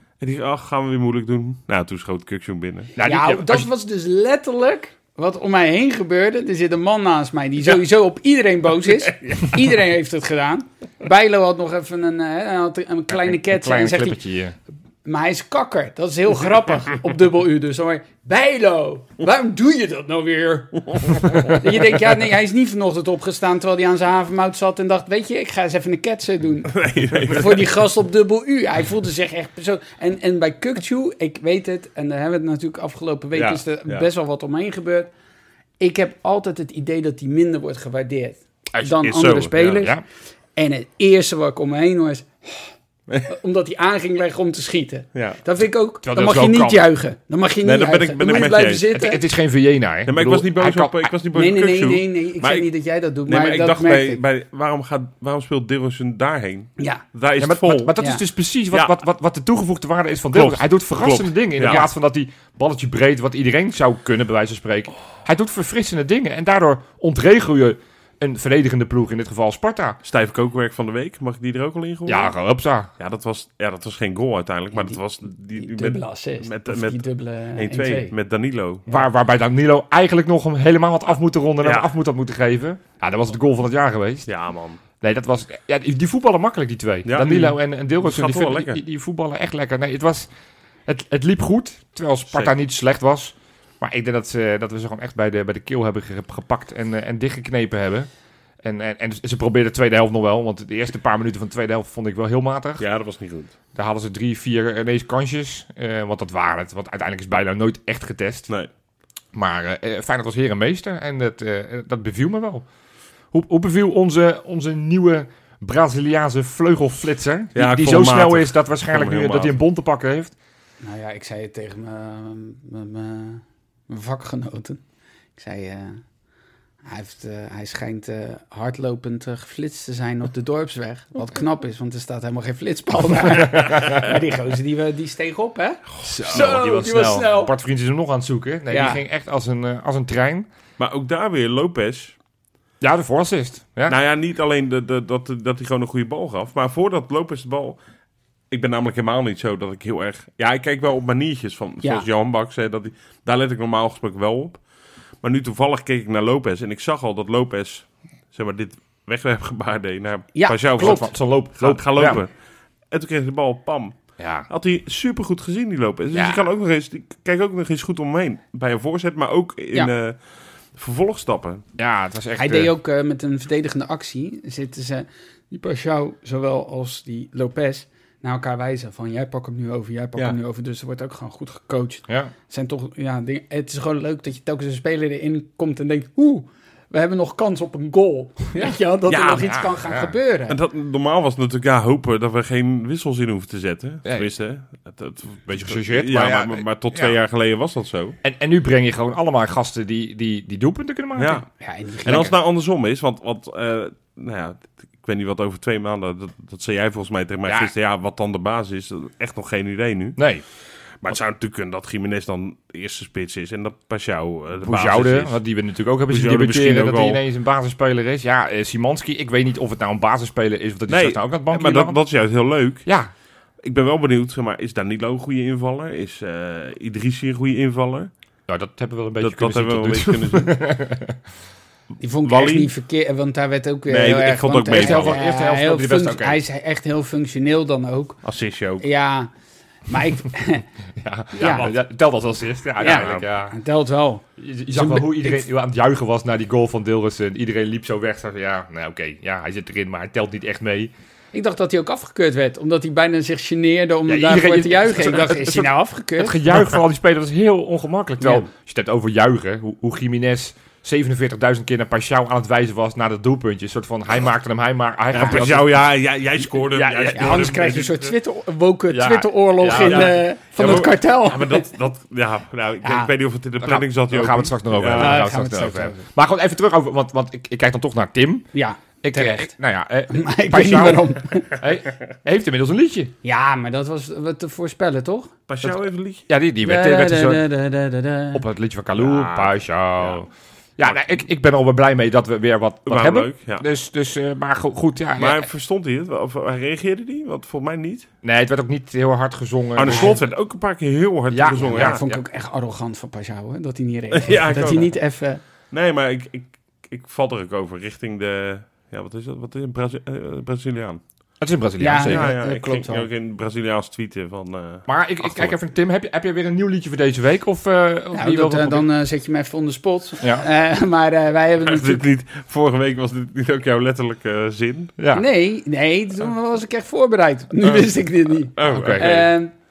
En die ach, gaan we weer moeilijk doen. Nou, toen schoot Kukçu hem binnen. nou, ja, die- als dat je- was dus letterlijk wat om mij heen gebeurde. Er zit een man naast mij die sowieso op iedereen boos is. Iedereen heeft het gedaan. Bijlo had nog even een, eh, hij had een kleine een ket. klein en zegt hij, clippertje hier. maar hij is kakker. Dat is heel grappig op dubbel U. Dus hoor, Bijlo, waarom doe je dat nou weer? dat je denkt, ja, nee, hij is niet vanochtend opgestaan terwijl hij aan zijn havenmout zat en dacht, weet je, ik ga eens even een ketsen doen. Nee, nee. voor die gast op dubbel U. Hij voelde zich echt persoon. En, en bij Kukchu, ik weet het, en daar hebben we het natuurlijk afgelopen week Ja, is er ja. best wel wat omheen gebeurd. Ik heb altijd het idee dat hij minder wordt gewaardeerd Is- dan is andere zo, spelers. Ja, En het eerste wat ik om me heen hoor is, omdat hij aan ging leggen om te schieten. Ja. Dat vind ik ook, Terwijl dan dat mag je niet wel kan. juichen. Dan mag je niet Nee, dat ben ik- juichen. ben dan ik moet je met je blijven eens. het, eh, zitten. het is geen Vienna, hè? Nee, maar ik bedoel, was niet hij boos kan- op, ik was niet boos nee, nee, op nee, Kukçu. nee, nee, ik Maar zeg ik- niet dat jij dat doet, Nee, maar, maar, ik dat dacht merkte bij, ik. bij waarom, gaat, waarom speelt Dilrosun daarheen? Ja, Daar is Ja, maar, het vol. maar- maar dat Ja. is dus precies wat, Ja. wat, wat, wat de toegevoegde waarde is van Klopt. Dilbert. Hij doet verrassende Klopt. dingen. In Ja. plaats van dat hij balletje breed, wat iedereen zou kunnen, bij wijze van spreken. Hij doet verfrissende dingen. En daardoor ontregel je een verdedigende ploeg, in dit geval Sparta. Stijf kookwerk van de week, mag ik die er ook al in gooien? Ja, gewoon hupsa. Ja, dat was, ja, dat was geen goal uiteindelijk, maar Die- dat was die, die die dubbele met assist. met- Of met die dubbele 1-2 1-2. met Danilo. Waar, waarbij Danilo eigenlijk nog hem helemaal had af moeten ronden en Ja. hem af moet had moeten geven. Ja, dat was de goal van het jaar geweest. Ja, man. Nee, dat was... Ja, die die voetballen makkelijk, die twee. Ja. Danilo en, en Dat Dilbertsen, gaat die, wel vind- lekker. die, die voetballen echt lekker. Nee, het, was, het, het liep goed, terwijl Sparta Zeker. niet slecht was. Maar ik denk dat, ze, dat we ze gewoon echt bij de, bij de keel hebben ge- gepakt en, eh, en dichtgeknepen hebben. En, en, en ze probeerden de tweede helft nog wel, want de eerste paar minuten van de tweede helft vond ik wel heel matig. Ja, dat was niet goed. Daar hadden ze drie, vier ineens kansjes, eh, want dat waren het. Want uiteindelijk is bijna nooit echt getest. Nee. Maar eh, eh, Feyenoord was heer en meester en dat, eh, eh, dat beviel me wel. Hoe, hoe beviel onze, onze nieuwe Braziliaanse vleugelflitser? Die, Ja, ik die vond zo hem snel matig. is dat waarschijnlijk Ik vond nu hem dat heel hij een bond te pakken heeft. Nou ja, ik zei het tegen mijn- mijn mijn- mijn vakgenoten. Ik zei, eh, hij, heeft, eh, hij schijnt eh, hardlopend eh, geflitst te zijn op de dorpsweg. Wat knap is, want er staat helemaal geen flitspaal daar. maar die gozer, die, we- die steeg op, hè? Zo, die was snel. Bart Vriends is hem nog aan het zoeken. Nee, Ja. die ging echt als een, eh, als een trein. Maar ook daar weer, Lopez. Ja, de voorassist. Ja. Nou ja, niet alleen de, de, dat, dat hij gewoon een goede bal gaf. Maar voordat Lopez de bal... Ik ben namelijk helemaal niet zo dat ik heel erg... Ja, ik kijk wel op maniertjes van... Ja. Zoals Johan Bak zei, dat hij, daar let ik normaal gesproken wel op. Maar nu toevallig keek ik naar Lopez. En ik zag al dat Lopez, zeg maar, dit wegwerpgebaar deed naar Ja, Pajou. klopt. Gaat, Wat zo'n loop. gaat gaan lopen. Ja. En toen kreeg hij de bal, pam. Ja. Had hij supergoed gezien, die Lopez. Dus Ja. die, kan ook nog eens, die kijkt ook nog eens goed omheen. Bij een voorzet, maar ook in Ja. eh, vervolgstappen. Ja, het was echt... Hij eh, deed ook eh, met een verdedigende actie. Zitten ze, die Pashao, zowel als die Lopez, naar elkaar wijzen. Van jij pak hem nu over, jij pak Ja. hem nu over. Dus er wordt ook gewoon goed gecoacht. Ja. Het, zijn toch, ja, dingen- het is gewoon leuk dat je telkens een speler erin komt en denkt... Oeh, we hebben nog kans op een goal. Weet je wel, dat Ja, er nog ja, iets kan gaan ja. En gebeuren. dat, normaal was het natuurlijk ja, hopen dat we geen wissels in hoeven te zetten. Nee. Tenminste, hè. het, het, een beetje gechargeerd, Ja, maar maar, ja, maar, maar tot ja. twee jaar geleden was dat zo. En, en nu breng je gewoon allemaal gasten die, die, die doelpunten kunnen maken. Ja. Ja, en die En als het nou andersom is, want, want eh, nou ja, ik weet niet wat over twee maanden, dat, dat zei jij volgens mij tegen mij Ja. gisteren, ja, wat dan de basis is, dat- echt nog geen idee nu. Nee, Maar het zou natuurlijk kunnen dat Jiménez dan de eerste spits is en dat Pashao eh, de Boujoude, basis is. wat die we natuurlijk ook hebben zien Boujoude debuteren, misschien dat ook hij wel. ineens een basisspeler is. Ja, eh, Simanski, ik weet niet of het nou een basisspeler is of dat hij Nee, straks nou ook naar het bankje Maar dat, mag. dat is juist heel leuk. Ja, Ik ben wel benieuwd, zeg maar, is Danilo een goede invaller? Is eh Idrissi een goede invaller? nou, dat hebben we wel een beetje dat dat kunnen hebben we wel een zien tot beetje kunnen zien. Die vond ik Wally? echt niet verkeerd, want daar werd ook weer Nee, heel ik- ik erg... vond want ook hij is meevallen. wel- Eerste helft ja, vond hij heel best funct- oké. Hij is echt heel functioneel dan ook. Assistje ook. Ja, maar ik... nu. Ja. Ja, ja, tel dat als eerst. Ja, uiteindelijk, ja. het telt wel. Je, je zag wel hoe iedereen aan het juichen was naar die goal van Dilrussen. Iedereen liep zo weg. Zei, van, ja, nou oké, ja, hij zit erin, maar hij telt niet echt mee. Ik dacht dat hij ook afgekeurd werd, omdat hij bijna zich geneerde om Ja, daarvoor iedereen- te juichen. Ik dacht, het- is het- hij nou Het afgekeurd? gejuich van al die spelers was heel ongemakkelijk. Terwijl, Ja. als je het hebt over juichen, hoe, hoe Jiménez 47.000 keer naar Pashao aan het wijzen was naar dat doelpuntje. Een soort van, hij maakte hem, hij maakte hij Ja, gaf- Pashao, ja, jij, jij scoorde. Ja, jij ja, Ja, scoorde. anders krijg je een soort Twitter, woke Ja. Twitteroorlog Ja, in, ja. eh, van Ja, het maar- kartel. Ja, maar dat, dat, ja, nou, ik, Ja. ik weet niet of het in de Daar gaan, planning zat. daar Joop. gaan we het straks nog over Ja, hebben. daar Daar gaan we het straks nog over hebben. Maar gewoon even terug over, want, want ik, ik kijk dan toch naar Tim. ja, Ik, Terecht. ik- nou ja, eh, maar ik weet niet Pashao, waarom. hij- hij heeft inmiddels een liedje. Ja, maar dat was wat te voorspellen, toch? Pashao even een liedje. Ja, die, die werd, werd dus zo- op Op het liedje van Kalou, Ja. Pashao. Ja, nou, ik, ik ben er alweer blij mee dat we weer wat, wat Wauw, hebben. leuk, ja. Dus, dus eh, maar go- goed, ja. Maar ja. verstond hij het? wel? Of hij reageerde hij? Want volgens mij niet. Nee, het werd ook niet heel hard gezongen. Arne Slot werd ook een paar keer heel hard Ja, gezongen. ja. Ja. dat vond ik ja. ook echt arrogant van Pajou, hè, dat hij niet reageerde. Ja, ik dat ook. hij niet even... Nee, maar ik, ik, ik val er ook over richting de... Ja, wat is dat? Wat is een Brazi- eh, Braziliaan? Het is een Braziliaan, Ja, zeker. ja, dat ik klopt ging wel. ook in Braziliaans tweeten van... eh, Maar ik, ik kijk Achterlijk. even, Tim, heb je, heb je weer een nieuw liedje voor deze week? Of, eh, of wie Nou, wil dat, dat eh, nog dan eh, zet je me even on the spot. doen? Ja. Eh, maar eh, wij hebben maar natuurlijk... dit niet, vorige week was dit niet ook jouw letterlijke eh, zin. ja. Nee, nee, toen was ik echt voorbereid. Nu wist ik dit niet. Oh, Oké. Eh, oké. Ehm,